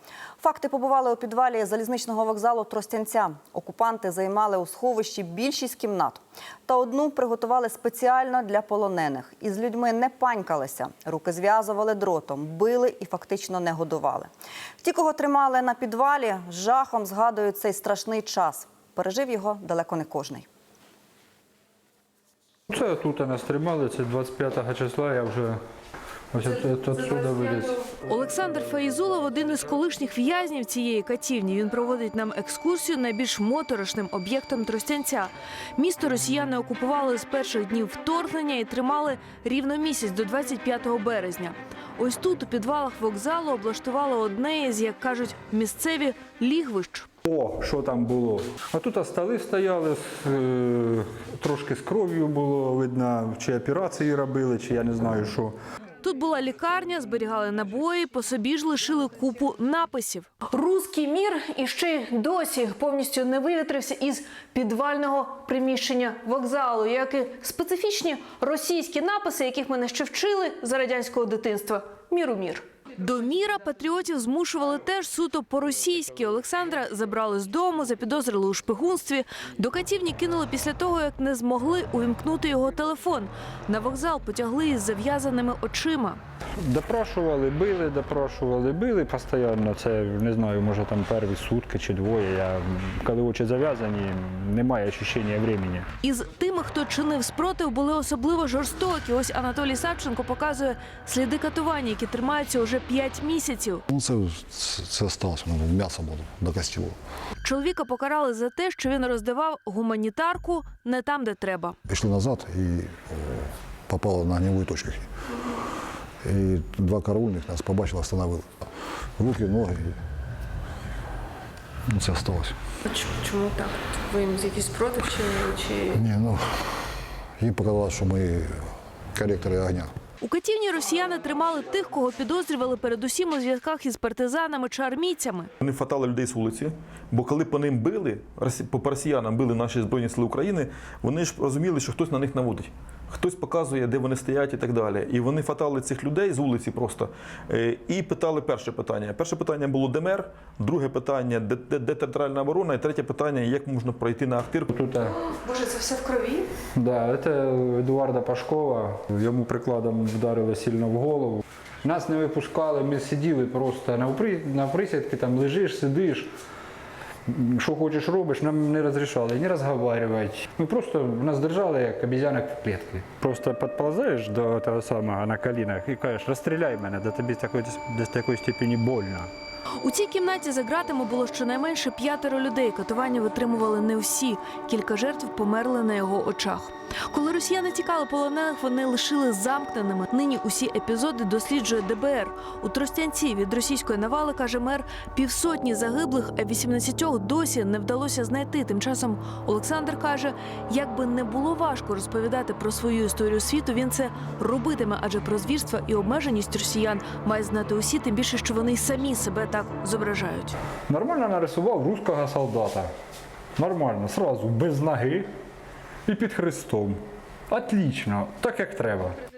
Факти побували у підвалі залізничного вокзалу Тростянця. Окупанти займали у сховищі більшість кімнат. Та одну приготували спеціально для полонених. Із людьми не панькалися, руки зв'язували дротом, били і фактично не годували. Ті, кого тримали на підвалі, з жахом згадують цей страшний час. Пережив його далеко не кожний. Це тут нас тримали, це 25 числа, я вже ось от- от- отсюда виліз. Олександр Фаїзулов – один із колишніх в'язнів цієї катівні. Він проводить нам екскурсію найбільш моторошним об'єктом Тростянця. Місто росіяни окупували з перших днів вторгнення і тримали рівно місяць до 25 березня. Ось тут, у підвалах вокзалу, облаштували одне із, як кажуть, місцеві лігвищ. О, що там було? А тут столи стояли, е, трошки з кров'ю було видно, чи операції робили, чи я не знаю що. Тут була лікарня, зберігали набої, по собі ж лишили купу написів. Руський мір і ще й досі повністю не вивітрився із підвального приміщення вокзалу, як і специфічні російські написи, яких мене ще вчили за радянського дитинства. Міру мір. До міра патріотів змушували теж суто по-російськи. Олександра забрали з дому, запідозрили у шпигунстві. До катівні кинули після того, як не змогли увімкнути його телефон. На вокзал потягли із зав'язаними очима. Допрашували, били, допрашували, били постійно. Це не знаю, може там перві сутки чи двоє. Я коли очі зав'язані, немає відчуття времени. Із тими, хто чинив спротив, були особливо жорстокі. Ось Анатолій Савченко показує сліди катування, які тримаються уже п'ять місяців. Ну, це, це, сталося, м'ясо було до костілу. Чоловіка покарали за те, що він роздавав гуманітарку не там, де треба. Пішли назад і попали на огневу точку. І два караульних нас побачили, остановили. Руки, ноги. Ну, це сталося. Чому так? Ви їм якийсь спротив чи, чи... Ні, ну, їм показалось, що ми коректори огня. У катівні росіяни тримали тих, кого підозрювали передусім у зв'язках із партизанами чи армійцями. Вони фатали людей з вулиці, бо коли по ним били, по росіянам били наші Збройні Сили України, вони ж розуміли, що хтось на них наводить. Хтось показує, де вони стоять і так далі. І вони фатали цих людей з вулиці просто е, і питали перше питання. Перше питання було де мер, друге питання, де, де, де територіальна оборона, і третє питання, як можна пройти на Ахтирку. Тут е, Боже, це все в крові? Да, це Едуарда Пашкова. Йому прикладом вдарили сильно в голову. Нас не випускали, ми сиділи просто на при- на присідки, там лежиш, сидиш. Що хочеш робиш, нам не розрішали не розмовляти. Ми просто нас держали як обізянок в клітці. Просто підползаєш до того самого на колінах і кажеш, розстріляй мене, до тобі такої, до такої степені больно. У цій кімнаті за ґратами було щонайменше п'ятеро людей. Катування витримували не всі. Кілька жертв померли на його очах. Коли росіяни тікали полонених, вони лишили замкненими. Нині усі епізоди досліджує ДБР. У Тростянці від російської навали каже мер півсотні загиблих, а 18 досі не вдалося знайти. Тим часом Олександр каже, як би не було важко розповідати про свою історію світу, він це робитиме, адже про звірства і обмеженість росіян мають знати усі, тим більше, що вони й самі себе так зображають. Нормально нарисував руського солдата. Нормально, сразу, без ноги і під хрестом. Отлично, так як треба.